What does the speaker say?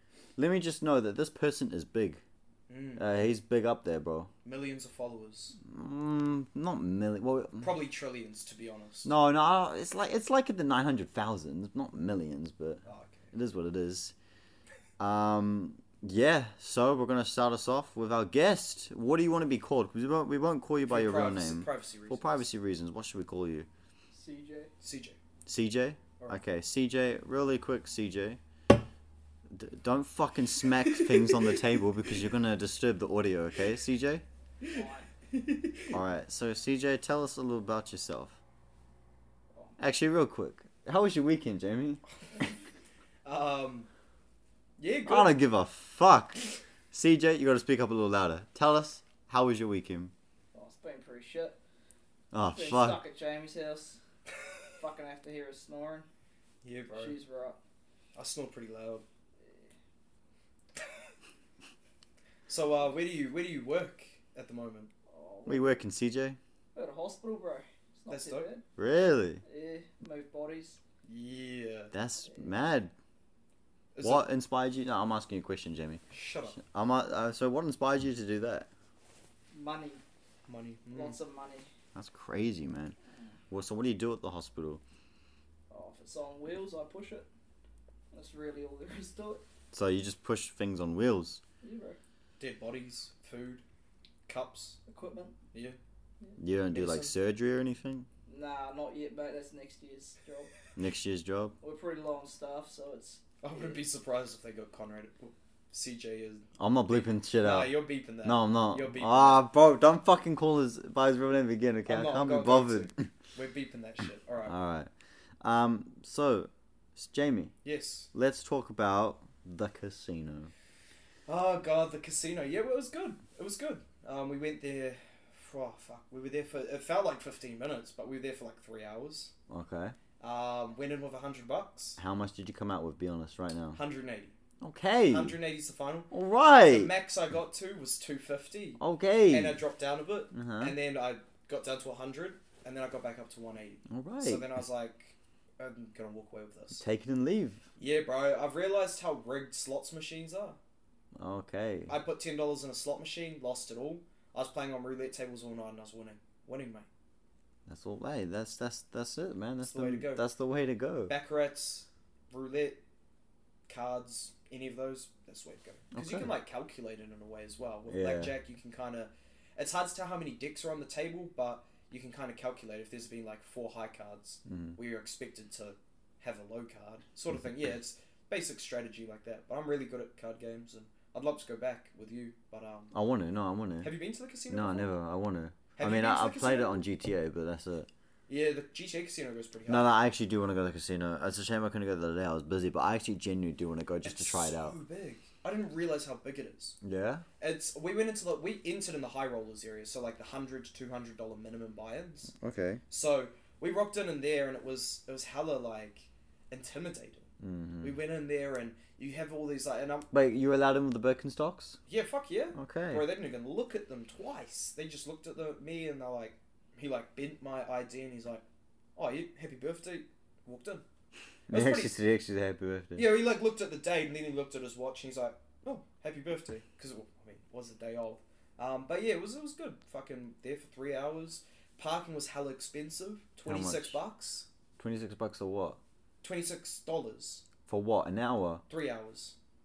Let me just know that this person is big. Mm. Uh, he's big up there, bro. Millions of followers, Mm, not million. Well, probably trillions, to be honest. no, no. It's like it's like in the nine hundred thousands, not millions, but Oh, okay. it is what it is. Um, yeah. So we're gonna start us off with our guest. What do you want to be called? 'Cause We won't, we won't call you by For your privacy, real name. Privacy reasons. For privacy reasons, what should we call you? CJ. CJ. CJ? Alright. Okay, CJ, really quick, CJ. D- don't fucking smack things on the table because you're gonna disturb the audio, okay, CJ? Alright, so CJ, tell us a little about yourself. Actually, real quick, how was your weekend, Jamie? Um. Yeah. Good. I don't give a fuck. CJ, you gotta speak up a little louder. Tell us, how was your weekend? Oh, it's been pretty shit. Oh, Been fuck. stuck at Jamie's house. Fucking have to hear her snoring. Yeah, bro. She's right. I snore pretty loud. so, uh, where do you where do you work at the moment? Oh, We working, CJ? we're at a hospital, bro. It's not That's too dope. bad. Really? Yeah, move bodies. Yeah. That's mad. Is what inspired you? No, I'm asking you a question, Jamie. it- shut up. I'm, uh, uh, so, what inspired you to do that? Money. Money. Mm. Lots of money. That's crazy, man. Well, so what do you do at the hospital? Oh, if it's on wheels, I push it. That's really all there is to it. So you just push things on wheels. Yeah, bro. Dead bodies. Food. Cups. Equipment. You don't do like Medicine. surgery or anything. Nah, not yet, mate. That's next year's job. Next year's job. We're pretty low on staff, so it's. I wouldn't be surprised if they got Conrad. CJ is. I'm not bleeping shit Nah, out. you're beeping that. No, I'm not. You're beeping Ah, bro, don't fucking call his by his real name again, okay? I'm I not can't be going to. bothered. We're beeping that shit. All right. All right. Um. So, s- Jamie, yes. let's talk about the casino. Oh god, the casino. Yeah, well, it was good. It was good. Um, we went there. For, oh fuck, we were there for. It felt like fifteen minutes, but we were there for like three hours. Okay. Um, went in with hundred bucks. How much did you come out with? Be honest, right now. 180. Okay. 180 is the final. All The right. max I got to was 250, and I Okay. dropped down a bit, Uh huh. and then I got down to 100, and then I got back up to 180. All So right. then I was like, I'm gonna walk away with this. Take it and leave. Yeah, bro. I've realized how rigged slots machines are. Okay. I put ten dollars in a slot machine, lost it all. I was playing on roulette tables all night, and I was winning, winning, mate. That's all. Hey, that's that's that's it, man. That's That's the, the way to go. That's the way to go. Baccarats, roulette, cards, any of those, that's the way to go. Because you Okay. can like calculate it in a way as well. With Yeah. blackjack, you can kind of. It's hard to tell how many decks are on the table, but you can kind of calculate if there's been like four high cards Mhm. where you're expected to have a low card, sort of thing. Yeah, it's basic strategy like that. But I'm really good at card games, and I'd love to go back with you. But um, I want to. No, I want to. have you been to the casino? No, I before? never. I want to. Have I you mean, been to I, the I played it casino? on GTA, but that's it. Yeah, the GTA casino goes pretty hard. No, no, I actually do want to go to the casino. It's a shame I couldn't go the other day. I was busy, but I actually genuinely do want to go just to It's try it so out. big. I didn't realize how big it is. Yeah. It's we went into the we entered in the high rollers area, so like the hundred to two hundred dollar minimum buy-ins. Okay. So we rocked in in there, and it was it was hella like intimidating. hmm We went in there, and you have all these like, and I'm Wait, you were allowed in with the Birkenstocks? yeah, fuck yeah, Okay. bro. They didn't even look at them twice. They just looked at the me, and they're like, he like bent my ID, and he's like, oh, you happy birthday. Walked in. They That's actually pretty- said actually happy birthday. Yeah, he like looked at the date and then he looked at his watch and he's like, "Oh, happy birthday!" Because I mean, it was the day old. Um, but yeah, it was it was good. Fucking there for three hours. Parking was hella expensive. Twenty much? six bucks. Twenty six bucks or what? Twenty six dollars. For what? An hour? Three hours.